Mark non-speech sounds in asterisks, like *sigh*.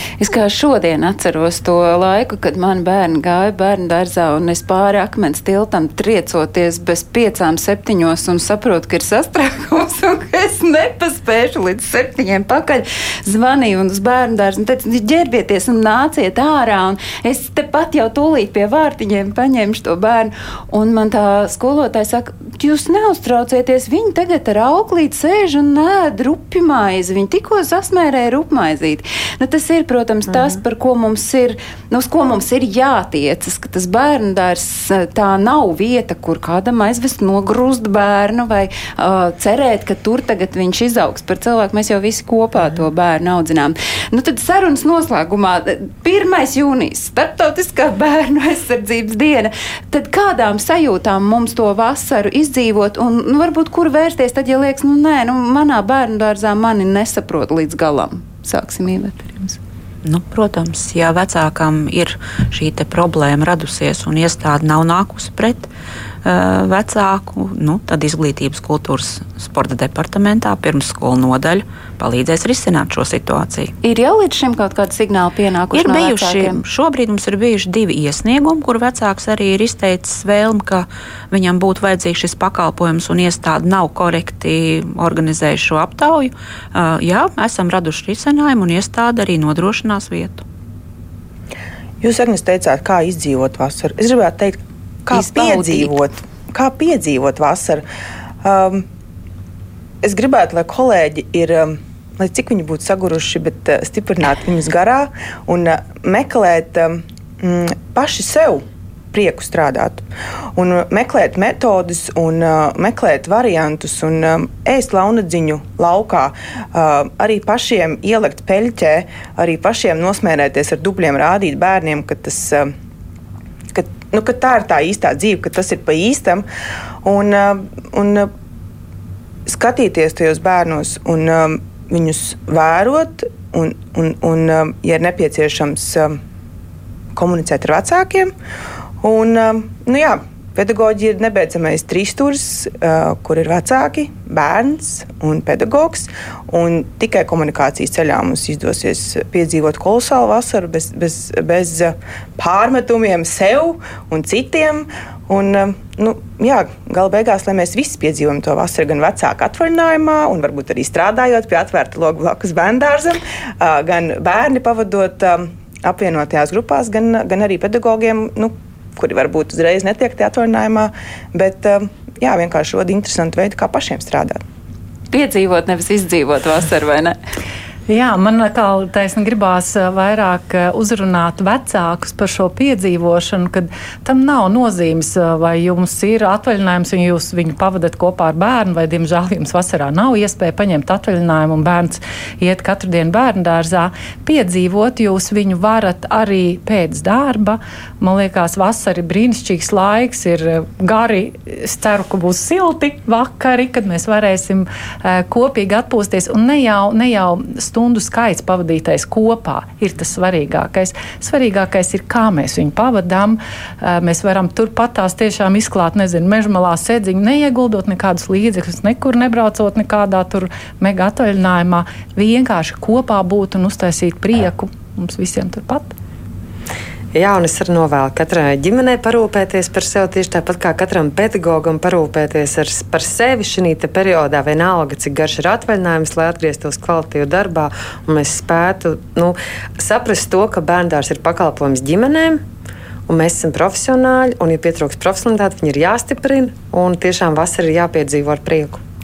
Es kā šodien atceros to laiku, kad mani bērni gāja bērnu dārzā un es pāri akmens tiltam triecoties bez piecām septiņos un saprotu, ka ir sastrēgums un ka es nepaspēšu līdz septiņiem pakaļ. Zvanīju un uz bērnu dārzu un teicu, ģērbieties un nāciet ārā. Un es tepat jau tūlīt pie vārtiņiem paņemšu to bērnu. Un man tā skolotāja saka, jūs neuztraucieties, viņi tagad ar auklīti sēž un ēd rupjmaizi. Viņi tikko sasmērēja rupmaizīti. Nu, tas ir ir, protams, tas, mhm. par ko mums ir, nu, uz ko mums ir jātiecas, ka tas bērnu dārs tā nav vieta, kur kādam aizvest nogrūst bērnu vai uh, cerēt, ka tur tagad viņš izaugs par cilvēku. Mēs jau visi kopā to mhm. bērnu audzinām. Nu, tad sarunas noslēgumā 1. jūnijas, Startautiskā *laughs* bērnu aizsardzības diena. Tad kādām sajūtām mums to vasaru izdzīvot un nu, varbūt kur vērsties, tad, ja liekas, nu nē, nu, manā bērnu dārzā mani nesaprot līdz galam. Sāksim jums. Nu, protams, ja vecākam ir šī problēma radusies un iestāde nav nākusi pret uh, vecāku, nu, tad izglītības kultūras sporta departamentā pirmsskolu nodaļa palīdzēs risināt šo situāciju. Ir jau līdz šim kaut kāda signāla pienākuši? Ir no bijuši, vecākiem? šobrīd mums ir bijuši divi iesniegumi, kur vecāks arī ir izteicis vēlmi, ka viņam būtu vajadzīgs šis pakalpojums un iestāde nav korekti organizējuši šo aptauju. Uh, jā, esam raduši risinājumu un iestāde arī nodrošinās vietu. Jūs, Agnes, teicāt, kā izdzīvot vasaru. Es gribētu teikt, kā Izbaudīt. piedzīvot, kā piedzīvot vasaru. Um, es gribētu, lai kolēģi ir. Um, lai cik viņi būtu saguruši, bet uh, stiprināt viņus garā un uh, meklēt um, paši sev prieku strādāt. Un uh, meklēt metodus, un uh, meklēt variantus, un um, ēst launadziņu laukā, uh, arī pašiem ielikt peļķē, arī pašiem nosmērēties ar dubļiem, rādīt bērniem, ka, tas, uh, ka, nu, ka tā ir tā īstā dzīve, ka tas ir pa īstam. Un, uh, un, uh, skatīties tajos bērnos un um, viņus vērot, un, un, un um, ja ir nepieciešams, um, komunicēt ar vecākiem. Un, um, nu jā, pedagoģija ir nebeidzamais trīsstūris, uh, kur ir vecāki, bērns un pedagogs. Un tikai komunikācijas ceļā mums izdosies piedzīvot kolosālu vasaru bez, bez, bez pārmetumiem sev un citiem. Un, nu, jā, gala beigās, lai mēs visi piedzīvojam to vasaru, gan vecāku atvaļinājumā, un varbūt arī strādājot pie atvērta loga blakus bērngārzam, gan bērni pavadot apvienotajās grupās, gan, gan arī pedagogiem. Nu, kuri varbūt uzreiz netiek tajā atvaļinājumā, bet jā, vienkārši rada interesantu veidu, kā pašiem strādāt. Piedzīvot, nevis izdzīvot vasaru, vai ne? Jā, man kā taisni gribās eh, vairāk eh, uzrunāt vecākus par šo piedzīvošanu, kad tam nav nozīmes, eh, vai jums ir atvaļinājums un jūs viņu pavadat kopā ar bērnu, vai, diemžēl, jums vasarā nav iespēja paņemt atvaļinājumu un bērns iet katru dienu bērnu dārzā. Piedzīvot jūs viņu varat arī pēc darba. Man liekas, vasara ir brīnišķīgs laiks, ir gari, es ceru, ka būs silti vakari, kad mēs varēsim kopīgi atpūsties un ne jau, ne jau stundu skaits pavadītais kopā ir tas svarīgākais. Svarīgākais ir, kā mēs viņu pavadām. Mēs varam turpat tās tiešām izklāt, nezinu, mežmalā sēdziņu, neieguldot nekādus līdzekļus, nekur nebraucot nekādā tur mega atvaļinājumā. Vienkārši kopā būt un uztaisīt prieku mums visiem turpat. Jā, un es arī novēlu katrai ģimenei parūpēties par sevi tieši tāpat kā katram pedagogam parūpēties ar, par sevi šī periodā, vienalga, cik garš ir atvaļinājums, lai atgrieztos kvalitīvā darbā un mēs spētu nu, saprast to, ka bērndārs ir pakalpojums ģimenēm. Un mēs esam profesionāļi, un, ja pietrūkst profesionālitāte, viņi ir jāstiprina, un tiešām vasarā ir jāpiedzīvo ar prieku